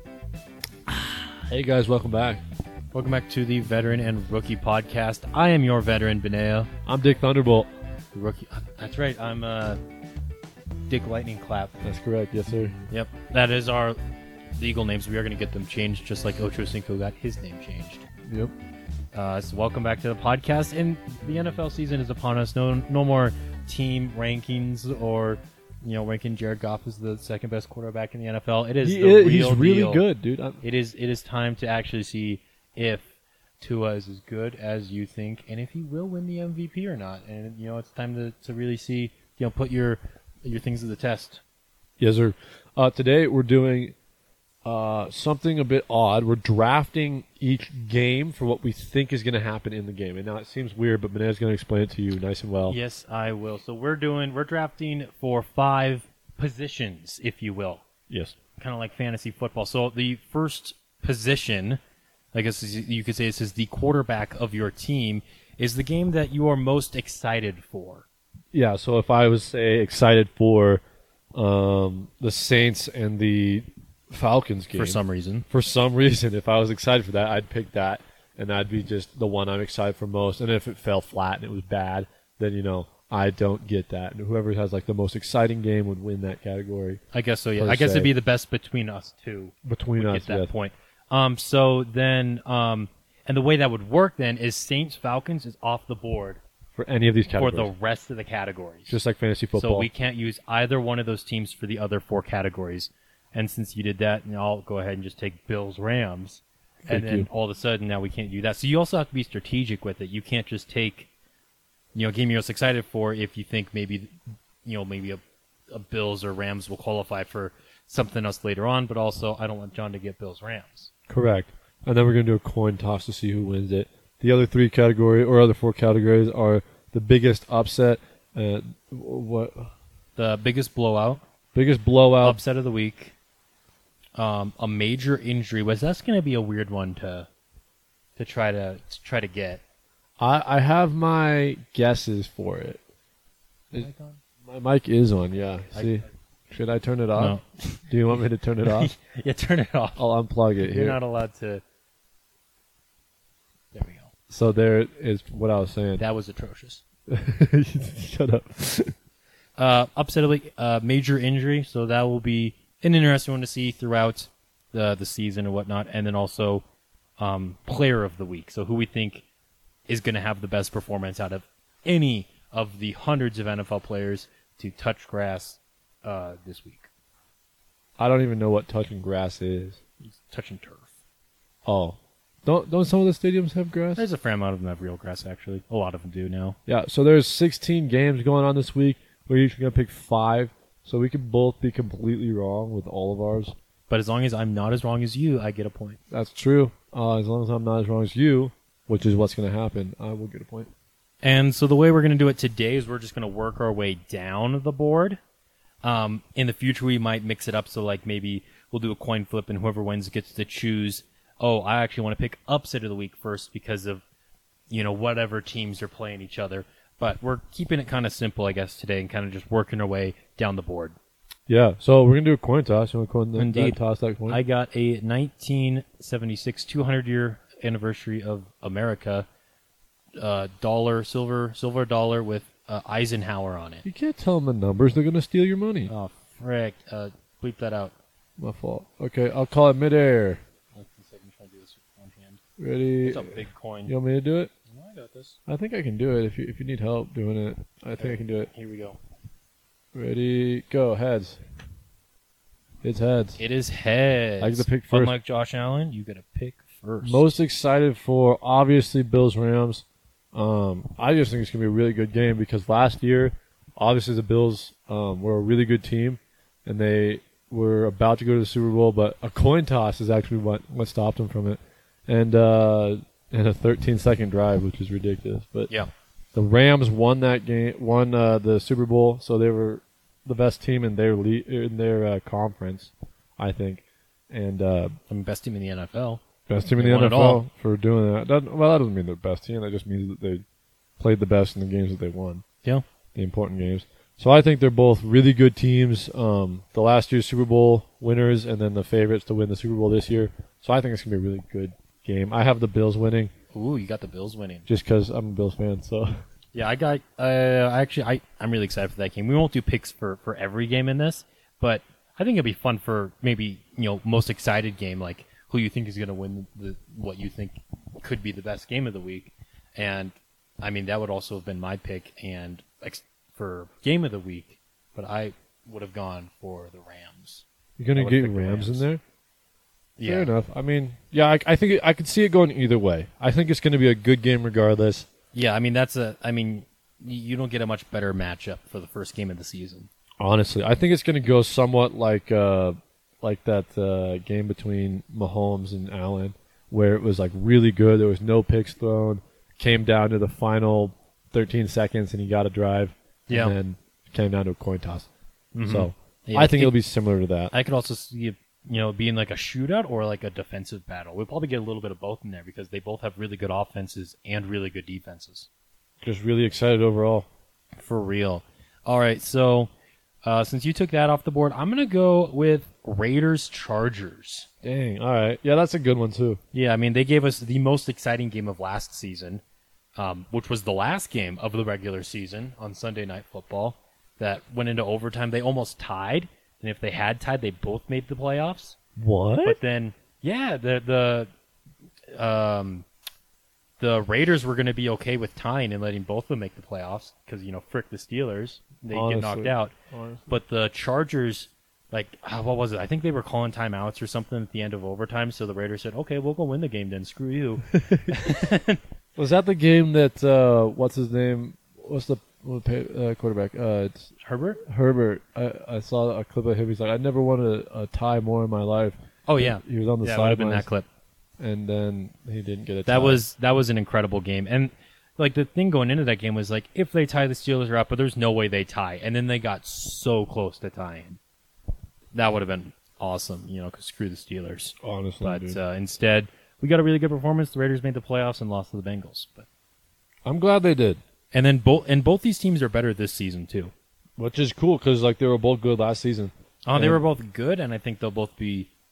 Hey guys, welcome back. Welcome back to the Veteran and Rookie Podcast. I am your veteran, Benea. I'm Dick Thunderbolt. Rookie. That's right. I'm uh, Dick Lightning Clap. That's correct, yes sir. Yep. That is our legal names. We are going to get them changed, just like Ocho Cinco got his name changed. Yep. Uh, so welcome back to the podcast. And the NFL season is upon us. No, no more team rankings or you know ranking Jared Goff as the second best quarterback in the NFL. It is He the is, real he's really deal. good, dude. I'm, It is it is time to actually see if Tua is as good as you think, and if he will win the MVP or not. And you know, it's time to, to really see you know put your your things to the test. yes sir. Uh, today we're doing uh, something a bit odd. We're drafting each game for what we think is going to happen in the game. And now it seems weird, but Manet's going to explain it to you nice and well. Yes, I will. So we're doing we're drafting for five positions, if you will, Yes. kind of like fantasy football. So the first position, I guess is- you could say this is the quarterback of your team, is the game that you are most excited for. Yeah. So if I was say excited for um, the Saints and the Falcons game For some reason, for some reason, if I was excited for that, I'd pick that, and that'd be just the one I'm excited for most. And if it fell flat and it was bad, then you know I don't get that. And whoever has like the most exciting game would win that category I guess so. Yeah, Per I guess se. it'd be the best between us two. between would us. get that yes. point. Um, so then, um, and the way that would work then is Saints Falcons is off the board for any of these for categories, the rest of the categories. just like fantasy football. So we can't use either one of those teams for the other four categories. And since you did that, and I'll go ahead and just take Bills Rams, Thank and then you. all of a sudden now we can't do that. So you also have to be strategic with it. You can't just take, you know, a game you're most excited for if you think maybe, you know, maybe a, a Bills or Rams will qualify for something else later on. But also, I don't want John to get Bills Rams. Correct. And then we're going to do a coin toss to see who wins it. The other three category or other four categories are the biggest upset, uh, what The biggest blowout, biggest blowout, upset of the week, um, a major injury. Was that's going to be a weird one to to try to, to try to get? I, I have my guesses for it. Is- my mic is on, yeah. I- See, should I turn it off? Do you want me to turn it off? yeah, turn it off. I'll unplug You're it here. not allowed to. There we go. so there is what I was saying. That was atrocious. Shut up. Uh, upset of the- uh, major injury, so that will be an interesting one to see throughout the the season and whatnot, and then also um, player of the week. So who we think is going to have the best performance out of any of the hundreds of NFL players to touch grass uh, this week, I don't even know what touching grass is. touching turf. Oh, don't don't some of the stadiums have grass? There's a fair amount of them that have real grass actually. A lot of them do now. Yeah, so there's 16 games going on this week. We're each going to pick five, so we could both be completely wrong with all of ours. But as long as I'm not as wrong as you, I get a point. That's true. Uh, as long as I'm not as wrong as you, which is what's going to happen, I will get a point. And so the way we're going to do it today is we're just going to work our way down the board. Um, in the future, we might mix it up. So like maybe we'll do a coin flip, and whoever wins gets to choose. Oh, I actually want to pick upset of the week first because of you know whatever teams are playing each other. But we're keeping it kind of simple, I guess, today, and kind of just working our way down the board. Yeah, so we're going to do a coin toss. You want to coin the, Indeed. that, toss that coin? I got a 1976 200 year anniversary of America uh, dollar silver silver dollar with uh, Eisenhower on it. you can't tell them the numbers. They're going to steal your money. Oh frick! Uh, bleep that out. My fault. Okay, I'll call it midair. Ready? It's a big coin. Oh, You want me to do it? I got this. I think I can do it if you, if you need help doing it. I think I can do it. Here we go. Ready? Go. Heads. It's heads. It is heads. I get to pick first. Unlike Josh Allen, you get a pick first. Most excited for obviously Bills Rams. Um, I just think it's gonna be a really good game because last year, obviously the Bills um, were a really good team, and they were about to go to the Super Bowl, but a coin toss is actually what what stopped them from it, and uh, and a 13 second drive, which is ridiculous. But yeah. the Rams won that game, won uh, the Super Bowl, so they were the best team in their le- in their uh, conference, I think, and. Uh, I mean, best team in the NFL. Best team in They the won it NFL all. for doing that. That- Well, that doesn't mean they're best team. That just means that they played the best in the games that they won, Yeah. the important games. So I think they're both really good teams. Um, the last year's Super Bowl winners, and then the favorites to win the Super Bowl this year. So I think it's gonna be a really good game. I have the Bills winning Ooh, you got the Bills winning. just because I'm a Bills fan. So Yeah, I got. Uh, I actually, I I'm really excited for that game. We won't do picks for for every game in this, but I think it'd be fun for maybe you know most excited game like who you think is going to win the what you think could be the best game of the week, and I mean that would also have been my pick and ex- for game of the week, but I would have gone for the Rams. you're gonna I would get pick the Rams in Rams. there. Yeah, Fair enough. I mean, yeah, I, I think it, I could see it going either way. I think it's going to be a good game regardless. yeah. I mean that's a. I mean y- you don't get a much better matchup for the first game of the season. Honestly, I think it's going to go somewhat like uh, like that uh, game between Mahomes and Allen, where it was like really good. There was no picks thrown. Came down to the final 13 seconds, and he got a drive. Yeah. Mm-hmm. and then came down to a coin toss. So Yeah, I think it- it'll be similar to that. I could also see it, you know, being like a shootout or like a defensive battle. We'll probably get a little bit of both in there because they both have really good offenses and really good defenses. Just really excited overall. For real. All right, so uh, since you took that off the board, I'm gonna go with Raiders Chargers. Dang. All right. Yeah, that's a good one too. Yeah, I mean they gave us the most exciting game of last season, um, which was the last game of the regular season on Sunday Night Football that went into overtime. They almost tied, and if they had tied, they both made the playoffs. What? But then, yeah, the the um, the Raiders were going to be okay with tying and letting both of them make the playoffs because you know, frick the Steelers, they get Honestly. knocked out. Honestly. But the Chargers, like, ah, what was it? I think they were calling timeouts or something at the end of overtime. So the Raiders said, "Okay, we'll go win the game then. Screw you." Was that the game that uh, what's his name? What's the what pa- uh, quarterback? Uh, it's Herbert? Herbert. I, I saw a clip of him. He's like, I never won a, a tie more in my life. Oh yeah, He was on the yeah, it would have been sidelines, that clip. and then he didn't get a. tie. That was that was an incredible game, and like the thing going into that game was like, if they tie, the Steelers are out, but there's no way they tie, and then they got so close to tying. That would have been awesome, you know, because screw the Steelers. honestly. But dude. uh, instead, we got a really good performance. The Raiders made the playoffs and lost to the Bengals, but I'm glad they did, and then both and both these teams are better this season too. which is cool because like they were both good last season. Oh, they Yeah. were both good, and I think they'll both be